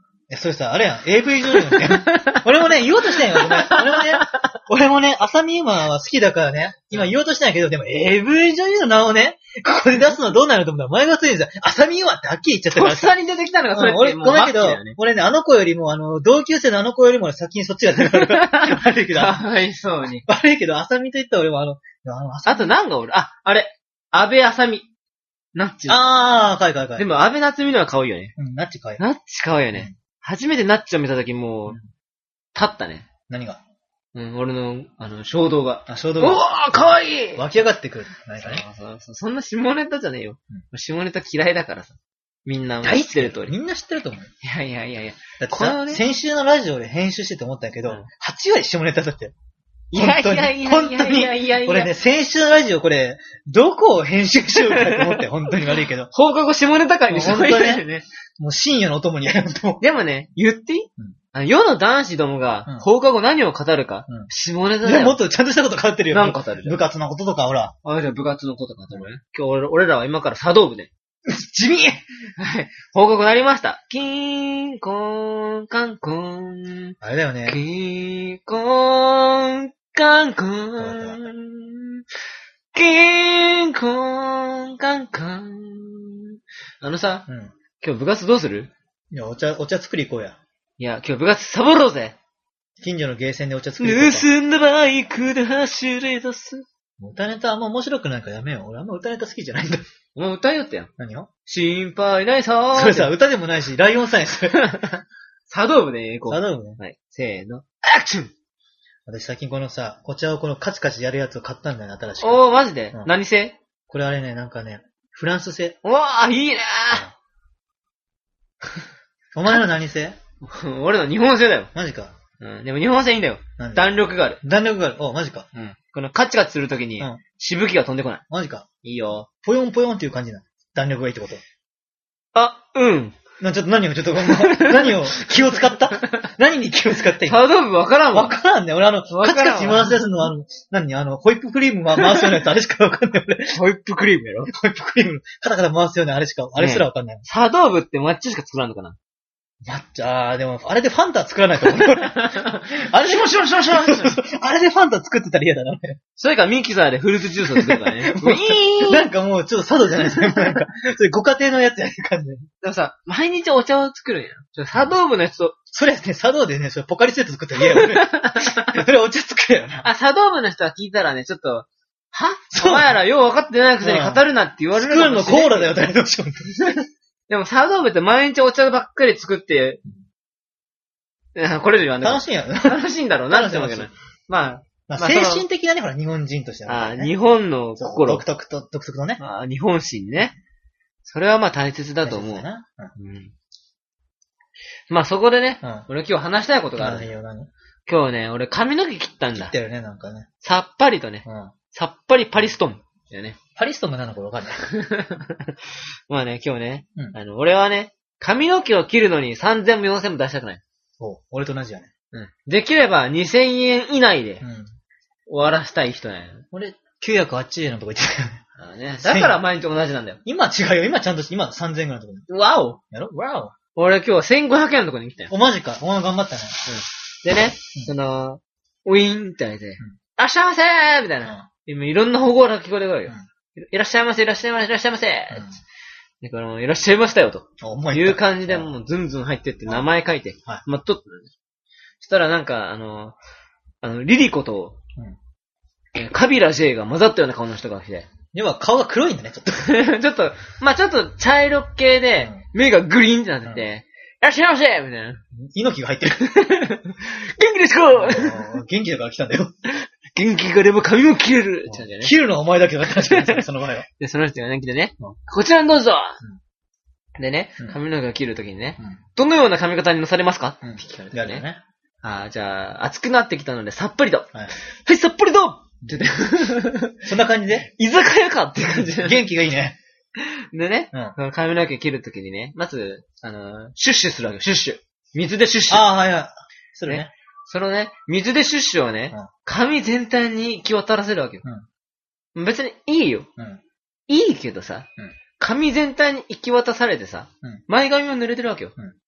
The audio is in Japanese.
え、それさ、あれやん、AV 女優 のね。俺もね、言おうとしたんよ、ごめん俺もね、俺もね、浅見今は好きだからね、今言おうとしたんやけど、でも AV 女優の名をね、ここで出すのどうなると思ったら、前がついにさ、浅見今だけ言っちゃっとたかっらさ。さに出てきたのがそれうんっ俺、て、もうごめんけどマッチだよね、俺ね、あの子よりも、あの、同級生のあの子よりも先にそっちが出 たから。悪いけど、かわいそうに。悪いけど、浅見と言ったら俺もあの、あの、浅あとなんか俺、あ、あれ、安倍浅見。ナッチ。あー、かいかいかでい。も安倍夏美のは可愛いよね。うん、なっちかい。ナッチ可愛いよね。初めてナッチを見たときもううん、立ったね。何がうん、俺の、あの、衝動が。あ、衝お動ーが可愛い湧き上がってくる。何かね。そうそうそんな下ネタじゃねえようん。下ネタ嫌いだからさ。みんな大知好っきてる通り。いみんな知ってると思う。やいやいやいや。だってこれはさ、ね先週のラジオで編集してて思ったんやけど、うん8割下ネタだったよ。いやいやいやいやいやいやいや。俺ね、先週のラジオこれ、どこを編集しようかって 思って、本当に悪いけど。放課後下ネタ会にし本当ねね。もう深夜のお供にやろうと思う。でもね、言っていい、んあの世の男子どもうがん放課後何を語るか、うん下ネタでだももっよ。とちゃんとしたこと変わってるよ。何語るじゃん部。活のこととか、ほら。あ、じゃあ部活のこと語るね。今日俺俺らは今から茶道部で。地味 はい。放課後なりました。キーン、コーン、カンコーン。あれだよキね。ーン、コーン、カンコわかったわかーン。キーン、コーン、カンコーン。あのさ、うん。今日部活どうするいや、お茶、お茶作り行こうや。いや、今日部活サボろうぜ。近所のゲーセンでお茶作り行こうか。盗んだバイクで走り出す。もう歌ネタあんま面白くないからやめよう。俺あんま歌ネタ好きじゃない んだ。お前歌いよったやん。何を心配ないさー。それさ、、歌でもないし、ライオンさん やそれ。茶道部ね、行こ頼むね。う。はい。せーの。アクション私最近このさ、お茶をこのカチカチやるやつを買ったんだよね、新しく。おー、マジで、うん何せこれあれね、なんかね、フランス製。うわー、いいねお前の何製ー。 俺の日本製だよ。マジか。うん。でも日本製いいんだよ。なんで弾力がある。弾力がある。お、マジか。うん。このカチカチするときうに、ん。しぶきが飛んでこなマジか。い。いいよ。ぽよんぽよんっていう感じな。弾力がいいってこと。あ、うん。な、ちょっと何を、ちょっと、 何を、気を使った何に気を使った今茶道部わからんわわ。からんね。俺あの、わカチからんわカチ回すやつの、あの、何あの、ホイップクリームは回すようなやつ、あれしかわかんない。俺、ホイップクリームやろホイップクリームの、カタカタ回すようなあれしか、あれすらわかんない。茶道部って抹茶しか作らんのかな抹茶、あーでも、あれでファンタ作 らないと思う。あれで、もしもしもし もしあれでファンタ作ってたら嫌だな。それかミキサーでフルーツジュースを作る からね。ウィーンなんかもうちょっと佐渡じゃない ですか。なんか、それご家庭のやつやる感じ。でもさ、毎日お茶を作るんや。ちょ茶道部のやつと、それね、佐渡でね、それポカリスエット作ったら 嫌やよ。それお茶作れよな。あ、茶道部の人は聞いたらね、ちょっと、はそうお前らよう分かってないくせに語るなって言われる作るのもしコれんーラだよ、誰でもしよう。でも茶道部って毎日お茶ばっかり作って、あこれ以上言わんでも楽しいんやろな。楽しいんだろうなってわけ楽しいない楽。ままあ、まあ精神的なね、ほら、日本人としてあ、はあね。日本のそう心独、特と、独特のね。あ日本心ね。それはまあ大切だと思う。大切だなうんうんまあそこでね、うん。俺今日話したいことがある。内容何今日ね、俺髪の毛切ったんだだ。よね、なんかね。さっぱりとね、うん。さっぱりパリストン。だよね。パリストも何のこれわかんない。まあね、今日ね、うんあの、俺はね、髪の毛を切るのに3000も4000も出したくない。おう俺と同じやね。うん。できれば2000円以内でうん。終わらしたい人なんや。俺、908円のとこ行ってたよ ね。あのね、だから毎日同じなんだよ。今違うよ、今ちゃんとし、今3000円ぐらいのとこに。わおやろわ俺今日1500円のとこに来たよ。お。お、マジか。お前頑張ったね。でねうん、その、ウィーンって開いて、いらっしゃいませーみたいな。今いろんな方向から聞こえてくるよ。いらっしゃいませ、いらっしゃいませ、いらっしゃいませうんで、この、いらっしゃいましたよと。あお前いう感じで、う。もう、ずんずん入ってって、名前書いて、はいまあ、取ったのね。そしたら、なんか、あの、あの、リリコと、うんえーカビラ J が混ざったような顔の人が来て、 要は顔が黒いんだね、ちょっと。ちょっと、まあ、ちょっと茶色系でうん、目がグリーンってなってて、いらっしゃいませみたいな。猪木が入ってる。元気ですか元気だから来たんだよ。元気があれば髪も切れるって感じだね。切るのはお前だけだから確かに、そ の場合は。で、その人がね、来てね、うんこちらにどうぞ、でねうん、髪の毛を切るときにね、うん。どのような髪型になされますか、うんって聞かれてやるよね。ね。ああ、じゃあ、暑くなってきたので、さっぱりと。はい。はい、さっぱりとって言って。そんな感じ で居酒屋かっていう感じで。元気がいいね。でね、うんその髪の毛切るときにね、まず、あのー、シュッシュするわけ、シュッシュ。水でシュッシュ。ああ、はいはい。それね。そのね、水でシュッシュをね、うん髪全体に行き渡らせるわけよ。別にいいよ。うん。いいけどさ、うん髪全体に行き渡されてさ、うん前髪も濡れてるわけよ。うん